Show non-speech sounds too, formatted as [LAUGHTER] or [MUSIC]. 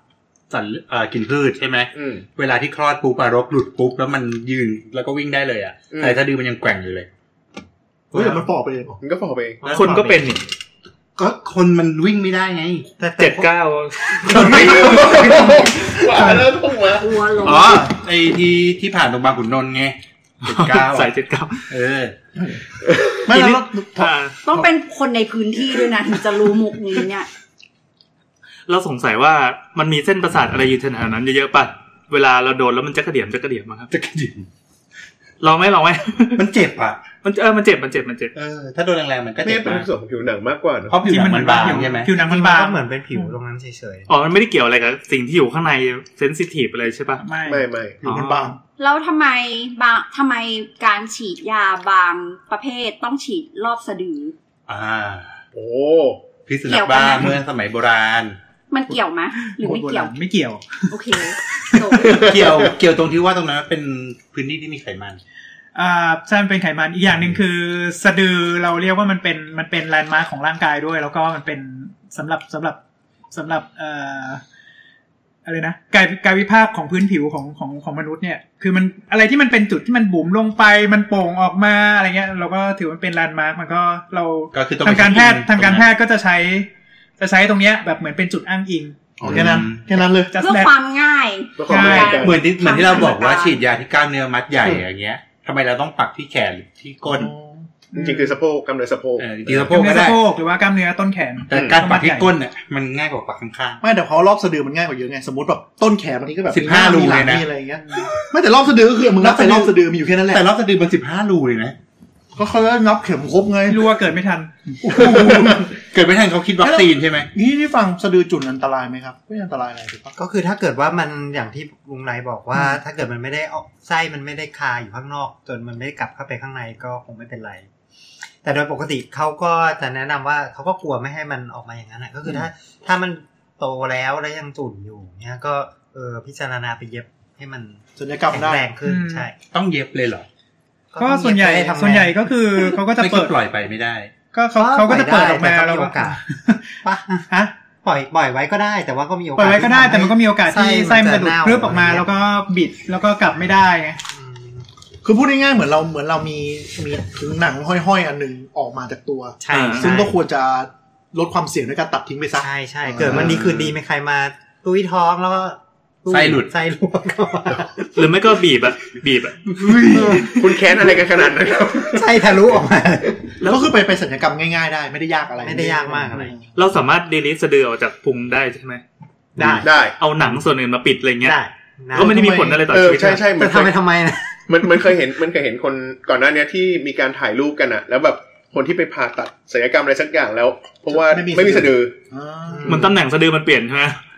สัตว์เอ่อกินพืชใช่ไหม อืม เวลาที่คลอดปุ๊บอะรกหลุดปุ๊บแล้วมันยืนแล้วก็วิ่งได้เลยอะ อืม แต่สะดือมันยังแกว่งอยู่เลย เฮ้ยเดี๋ยวมันปอกไปเองเหรอ มันก็พอไปเอง คนก็เป็นนี่ ก็คนมันวิ่งไม่ได้ไง แต่แต่ เจ็ดเก้า ว่าแล้วถูกไหม อ้วนลง อ๋อไอที่ที่ผ่านตรงบางขุนนนท์ไงเจ็ดเก้า สายเจ็ดเก้า เออ ไม่แล้ว อ่า ต้องเป็นคนในพื้นที่ด้วยนะถึงจะรู้มุกนี้เนี่ย เราสงสัยว่ามันมีเส้นประสาทอะไรอยู่แถวๆนั้นเยอะๆป่ะ เวลาเราโดนแล้วมันจะกระเดี่ยมจะกระเดี่ยมอะครับ จะกระดิ่ง ลองไหมลองไหม มันเจ็บอ่ะ มันเออมันเจ็บมันเจ็บมันเจ็บ เออ ถ้าโดนแรงๆมันก็ นี่ เจ็บ เป็น มาก ส่วนของผิวหนังมากกว่าเนอะ เพราะผิวหนังมันบาง ผิว ใช่ไหม ผิวหนัง มั มัน นบาง ก็เหมือนเป็นผิวตรงนั้นเฉย อ๋อ มันไม่ได้เกี่ยวอะไรกับสิ่งที่อยู่ข้างในเซนซิทีฟอะไรใช่ปะ ไม่ ไม่ไม่ หรือมันบาง แล้วทำไมบางทำไมการฉีดยาบางประเภทต้องฉีดรอบสะดือ อ่า โอ้ พิษสุนัขบ้าเมื่อสมัยโบรา [LAUGHS] ณ มันเกี่ยวไหมหรือไม่เกี่ยว ไม่เกี่ยว โอเคจบ เกี่ยวเกี่ยวตรงที่ว่าตรงนั้นเป็นพื้นที่ที่มีไขมัน อ่าใช่มันเป็นไขมันอีกอย่างหนึ่งคือสะดือเราเรียกว่ามันเป็นมันเป็นแลนด์มาร์คของร่างกายด้วย แล้วก็มันเป็นสำหรับสำหรับสำหรับเอ่ออะไรนะกายกายวิภาคของพื้นผิวของของของมนุษย์เนี่ย คือมันอะไรที่มันเป็นจุดที่มันบุ๋มลงไปมันโป่งออกมาอะไรเงี้ย เราก็ถือมันเป็นแลนด์มาร์คมันก็เรา ก็คือต้อง ทางการแพทย์ ไป ทางการแพทย์ก็จะใช้ จะใช้ตรงเนี้ยแบบเหมือนเป็นจุดอ้างอิง อืม แค่นั้นแค่นั้นเลย [LAUGHS] just เพื่อ that ความง่าย เพื่อความง่าย เหมือนที่เหมือนที่เราบอกว่าฉีดยาที่กล้ามเนื้อมัดใหญ่อย่างเงี้ยทำไมเราต้องปักที่แขนหรือที่ก้น จริงๆคือสะโพกกำเนิดสะโพก เออจริงๆสะ ก โพ ล้าก มเนื้ ก็ อ ได้ สะโพกหรือว่ากล้ามเนื้อต้นแขน แต่การปักที่ก้นเนี่ยมันง่ายกว่าปักข้าง ไม่แต่เขารอบสะดือมันง่ายกว่าเยอะไงสมมติแบบต้นแขนบางทีก็แบบ สิบห้ารู มีห เล ลั ยนะ มีอะไรอย่างเงี้ยไม่แต่รอบสะดือก็คือมึงนับไปรอบสะดือมีอยู่แค่นั้นแห ๆ ละ แต่รอบสะดือมันสิบห้ารูเลยนะ ก็เขาจะนับเข็มครบไง ไม่รู้ว่าเกิดไม่ทัน เกิดไม่ทันเขาคิดวัคซีนใช่ไหม นี่ที่ฟังสะดือจุ่นอันตรายไหมครับไม่อันตรายอะไรถูกปะ ๆก็คือถ้าเกิดว่ามันอย่างที่ลุงไนท์บอกว่า ถ้าเกิดมันไม่ได้ออกไส้มันไม่ได้คาอยู่ข้างนอก จนมันไม่ได้กลับเข้าไปข้างในก็คงไม่เป็นไร แต่โดยปกติเขาก็จะแนะนำว่าเขาก็กลัวไม่ให้มันออกมาอย่างนั้นนะก็คือถ้าถ้ามันโตแล้วแล้วยังจุ่นอยู่เนี่ยก็เออพิจารณาไปเย็บให้มัน สัญญกรรม แข็ง ได้ แรงขึ้น อืม ใช่ ต้องเย็บเลยเหรอ ก็ ต้อง ส่วนใหญ่ เย็บไทำงา ส่วนใหญ่ก็คือเขาก็จะ ไม่ เปิ ใช่ ด ปล่อยไปไม่ได้ [LAUGHS] ก็เขาเขาก็จะเปิดออกมา แต่ แล้ว มีโอกาสปะ ฮะ ปล่อยปล่อยไว้ก็ได้ แต่ว่าก็มีโอกาส เปิดไว้ก็ได้แต่มันก็มีโอกาสที่ไส้มันจะดูดพรึบออกมา ะไร แล้ว เงี้ย ก็บิดแล้วก็กลับไม่ได้ไง อืม คือพูดง่ายๆเหมือนเราเหมือนเรามีมีถุงหนังห้อยๆ อันหนึ่งออกมาจากตัว ใช่ ซึ่งก็คว ใ รจะลดความเสี่ยงด้วยการตัดทิ้งไป ช่ ซะ ใช่ใช่เกิดมันดีคืนดีไม่ใครมาตุ้ยท้องแล้วก็ตุ้ย ไส้หลุด ไส้หลุดก็ หรือไม่ก็บีบอะบีบอะ คุณแค้นอะไรกันขนาดนั้นครับ ไส้ทะลุออกมา แล้วก็คือไปไปสัญญกรรมง่ายๆได้ไม่ได้ยากอะไร ไม่ได้ยากมากอะไร เราสามารถดีลิสสะดือออกจากพุงได้ใช่ไหม ได้ ได้ เอาหนังส่วนอื่นมาปิดอะไรเงี้ย ได้นะ ก็ไม่ได้มีผลอะไรต่อ เออ ชีวิต ใช่ใช่เหมือแต่นเค ทำไป ย ทำไมนะ มันมันเคยเห็นมันเคยเห็นคนก่อนหน้าเนี้ยที่มีการถ่ายรูปกันอะแล้วแบบคนที่ไปผ่าตัดศัลยกรรมอะไรสักอย่างแล้ว เพราะว่าไม่มีสะดือ อ่า เหมือนตำแหน่งสะดือมันเปลี่ยนใช่ไหม